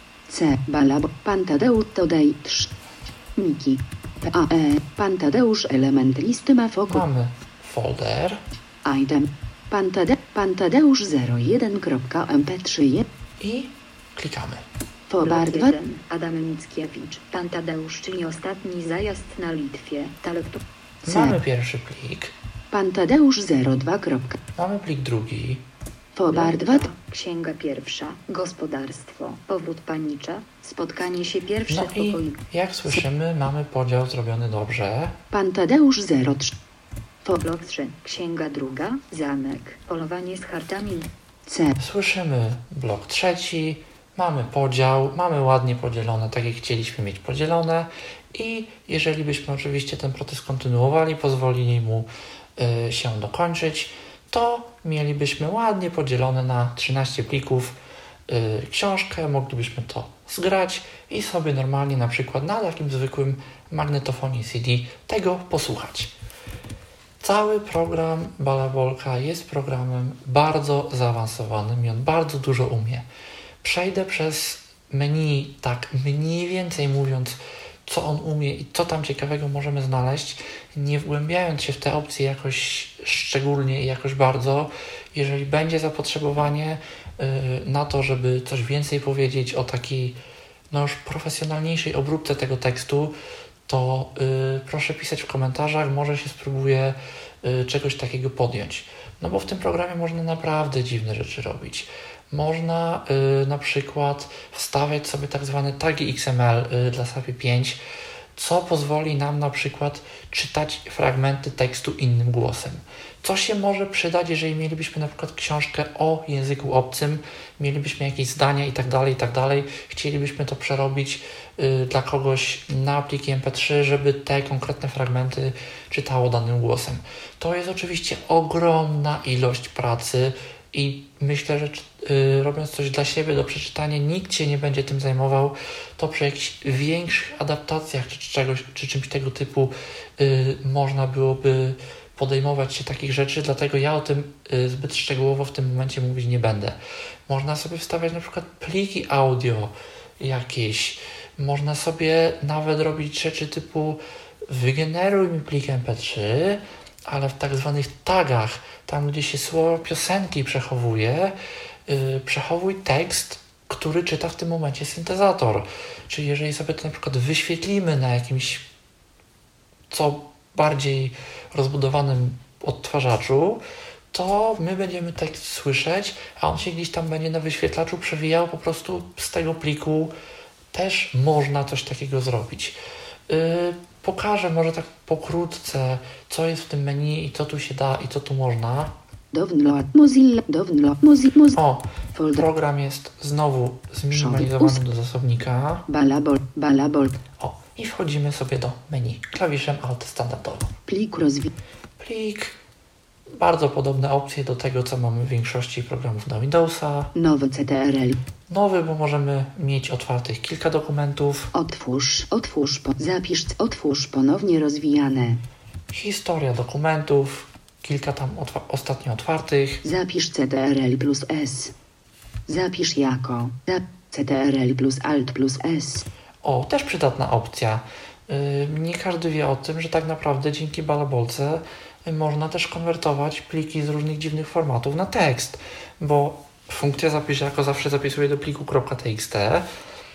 C Balab Pan Tadeusz dodaj 3 Miki P A E Pan Tadeusz element listy ma fokus Mamy folder, item Pan, Tade, Pan Tadeusz 01.mp3 i klikamy. Fobar Blok 2 1. Adam Mickiewicz. Pan Tadeusz, czyli ostatni zajazd na Litwie. Talektura. C. Mamy pierwszy plik, Pan Tadeusz 02. mamy plik drugi, Fobar 2 Księga pierwsza. Gospodarstwo. Powrót panicza. Spotkanie się pierwsze no w pokoju. jak słyszymy mamy podział zrobiony dobrze. Pan Tadeusz 03 Fo Blok 3. Księga druga. Zamek. Polowanie z hartami. C Słyszymy blok trzeci, mamy podział, mamy ładnie podzielone, tak jak chcieliśmy mieć podzielone i jeżeli byśmy oczywiście ten proces kontynuowali, pozwolili mu y, się dokończyć, to mielibyśmy ładnie podzielone na 13 plików y, książkę, moglibyśmy to zgrać i sobie normalnie na przykład na takim zwykłym magnetofonie CD tego posłuchać. Cały program Balabolka jest programem bardzo zaawansowanym i on bardzo dużo umie. Przejdę przez menu, tak mniej więcej mówiąc, co on umie i co tam ciekawego możemy znaleźć, nie wgłębiając się w te opcje jakoś szczególnie i jakoś bardzo. Jeżeli będzie zapotrzebowanie yy, na to, żeby coś więcej powiedzieć o takiej no już profesjonalniejszej obróbce tego tekstu, to y, proszę pisać w komentarzach, może się spróbuję y, czegoś takiego podjąć. No bo w tym programie można naprawdę dziwne rzeczy robić. Można y, na przykład wstawiać sobie tak zwane tagi XML y, dla SAPI 5, co pozwoli nam na przykład czytać fragmenty tekstu innym głosem. Co się może przydać, jeżeli mielibyśmy na przykład książkę o języku obcym, mielibyśmy jakieś zdania i tak dalej, i tak dalej, chcielibyśmy to przerobić y, dla kogoś na pliki MP3, żeby te konkretne fragmenty czytało danym głosem. To jest oczywiście ogromna ilość pracy i myślę, że y, robiąc coś dla siebie do przeczytania, nikt się nie będzie tym zajmował. To przy jakichś większych adaptacjach czy, czegoś, czy czymś tego typu y, można byłoby podejmować się takich rzeczy, dlatego ja o tym y, zbyt szczegółowo w tym momencie mówić nie będę. Można sobie wstawiać na przykład pliki audio jakieś, można sobie nawet robić rzeczy typu wygeneruj mi plik MP3, ale w tak zwanych tagach, tam gdzie się słowo piosenki przechowuje, yy, przechowuj tekst, który czyta w tym momencie syntezator. Czyli jeżeli sobie to na przykład wyświetlimy na jakimś co bardziej rozbudowanym odtwarzaczu, to my będziemy tekst słyszeć, a on się gdzieś tam będzie na wyświetlaczu przewijał po prostu z tego pliku. Też można coś takiego zrobić. Yy, pokażę może tak pokrótce, co jest w tym menu i co tu się da i co tu można. Download Mozilla Download Mozilla Moz O, program jest znowu zminimalizowany do zasobnika. Balabol Balabol O, i wchodzimy sobie do menu klawiszem Alt standardowo. Plik rozwi Plik, bardzo podobne opcje do tego, co mamy w większości programów na Windowsa. Nowy CTRL Nowy, bo możemy mieć otwartych kilka dokumentów. Otwórz Otwórz Zapisz Otwórz ponownie rozwijane Historia dokumentów, kilka tam otwa- ostatnio otwartych. Zapisz CTRL plus S Zapisz jako Zap CTRL plus Alt plus S O, też przydatna opcja. Yy, Nie każdy wie o tym, że tak naprawdę dzięki balabolce można też konwertować pliki z różnych dziwnych formatów na tekst, bo funkcja zapisz jako zawsze zapisuje do pliku .txt,